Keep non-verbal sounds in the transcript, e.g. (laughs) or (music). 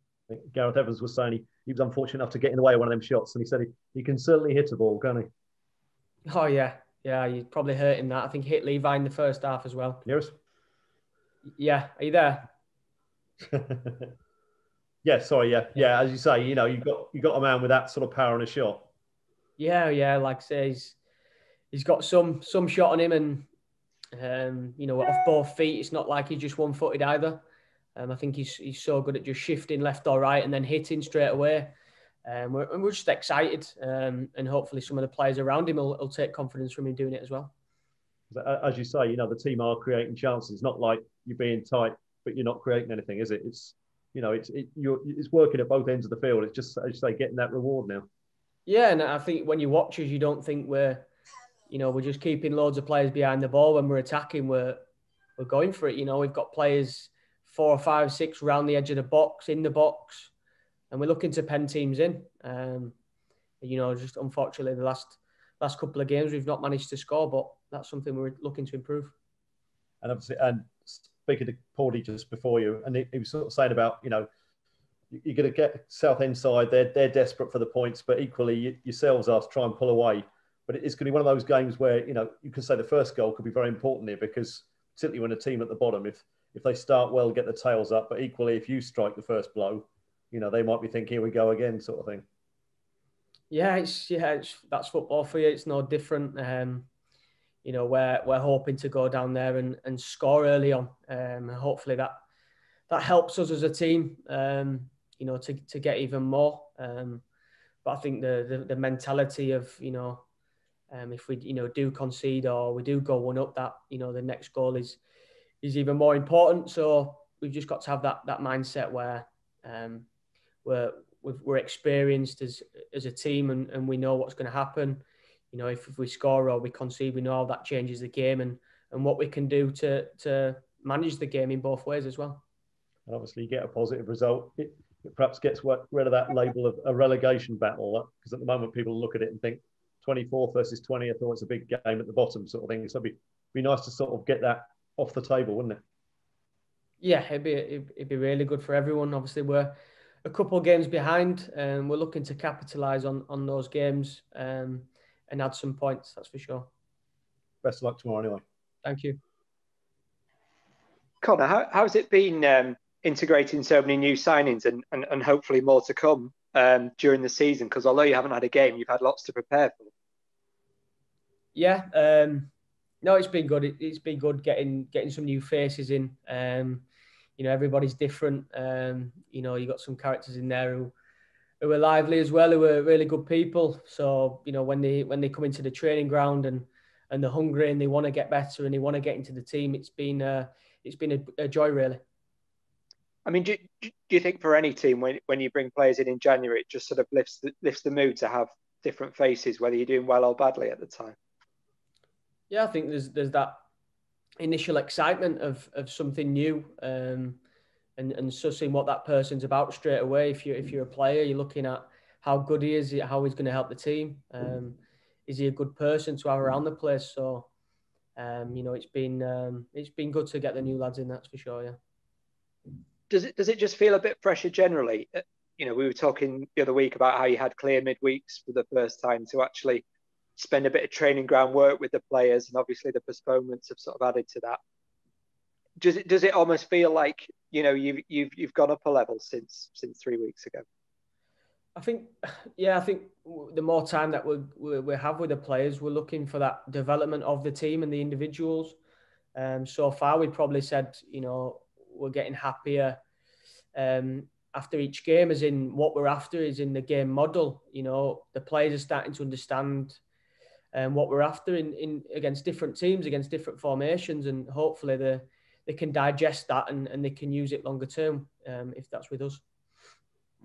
Gareth Evans was saying he, he was unfortunate enough to get in the way of one of them shots, and he said he, he can certainly hit a ball, can't he? Oh, yeah, yeah, you're probably hurting that. I think hit Levi in the first half as well. Yes. Yeah, are you there? (laughs) yeah, sorry, yeah, yeah. As you say, you know, you've got you got a man with that sort of power in a shot. Yeah, yeah. Like I say, he's, he's got some some shot on him, and um, you know, off both feet. It's not like he's just one footed either. Um, I think he's he's so good at just shifting left or right and then hitting straight away. Um, we're, we're just excited, um, and hopefully some of the players around him will, will, take confidence from him doing it as well. As you say, you know the team are creating chances. It's not like you're being tight, but you're not creating anything, is it? It's you know it's it, it's working at both ends of the field. It's just as you say, getting that reward now. Yeah, and I think when you watch us, you don't think we're, you know, we're just keeping loads of players behind the ball when we're attacking. We're we're going for it. You know, we've got players four or five, six around the edge of the box, in the box and we're looking to pen teams in. Um, you know, just unfortunately the last last couple of games we've not managed to score, but that's something we're looking to improve. And obviously, and speaking to Paulie just before you, and he, he was sort of saying about you know you're going to get Southend side. They're they're desperate for the points, but equally you, yourselves are to try and pull away. But it's going to be one of those games where you know you can say the first goal could be very important here because particularly when a team at the bottom, if if they start well, get the tails up. But equally, if you strike the first blow, you know they might be thinking, "Here we go again," sort of thing. Yeah, it's yeah, it's, that's football for you. It's no different. Um, you know, we're we're hoping to go down there and, and score early on. Um, hopefully that that helps us as a team. Um, you know, to, to get even more. Um, but I think the, the, the mentality of you know, um, if we you know do concede or we do go one up, that you know the next goal is is even more important. So we've just got to have that that mindset where um, we're we're experienced as as a team and, and we know what's going to happen. You know, if, if we score or we concede, we know how that changes the game and and what we can do to to manage the game in both ways as well. And obviously, you get a positive result. It, it perhaps gets rid of that label of a relegation battle because at the moment people look at it and think 24th versus 20th, oh, it's a big game at the bottom, sort of thing. So it'd be, be nice to sort of get that off the table, wouldn't it? Yeah, it'd be it'd be really good for everyone. Obviously, we're a couple of games behind, and we're looking to capitalise on on those games um, and add some points. That's for sure. Best of luck tomorrow, anyway. Thank you, Conor. How, how's it been um, integrating so many new signings and, and, and hopefully more to come um, during the season? Because although you haven't had a game, you've had lots to prepare for. Yeah, um, no, it's been good. It, has been good getting getting some new faces in. Um, you know, everybody's different. Um, you know, you got some characters in there who who are lively as well, who are really good people. So you know, when they when they come into the training ground and and they're hungry and they want to get better and they want to get into the team, it's been uh, it's been a, a joy really. I mean, do, do you think for any team when when you bring players in in January, it just sort of lifts the, lifts the mood to have different faces, whether you're doing well or badly at the time? Yeah, I think there's there's that initial excitement of of something new, um, and and sussing what that person's about straight away. If you if you're a player, you're looking at how good he is, how he's going to help the team. Um, is he a good person to have around the place? So, um, you know, it's been um, it's been good to get the new lads in. That's for sure. Yeah does it does it just feel a bit fresher generally? Uh, you know, we were talking the other week about how you had clear midweeks for the first time to actually spend a bit of training ground work with the players, and obviously the postponements have sort of added to that. Does it does it almost feel like you know you've you've you've gone up a level since since three weeks ago? I think, yeah, I think the more time that we, we have with the players, we're looking for that development of the team and the individuals. Um, so far, we probably said, you know, we're getting happier um, after each game, as in what we're after is in the game model. You know, the players are starting to understand um, what we're after in, in against different teams, against different formations, and hopefully they they can digest that and, and they can use it longer term um, if that's with us.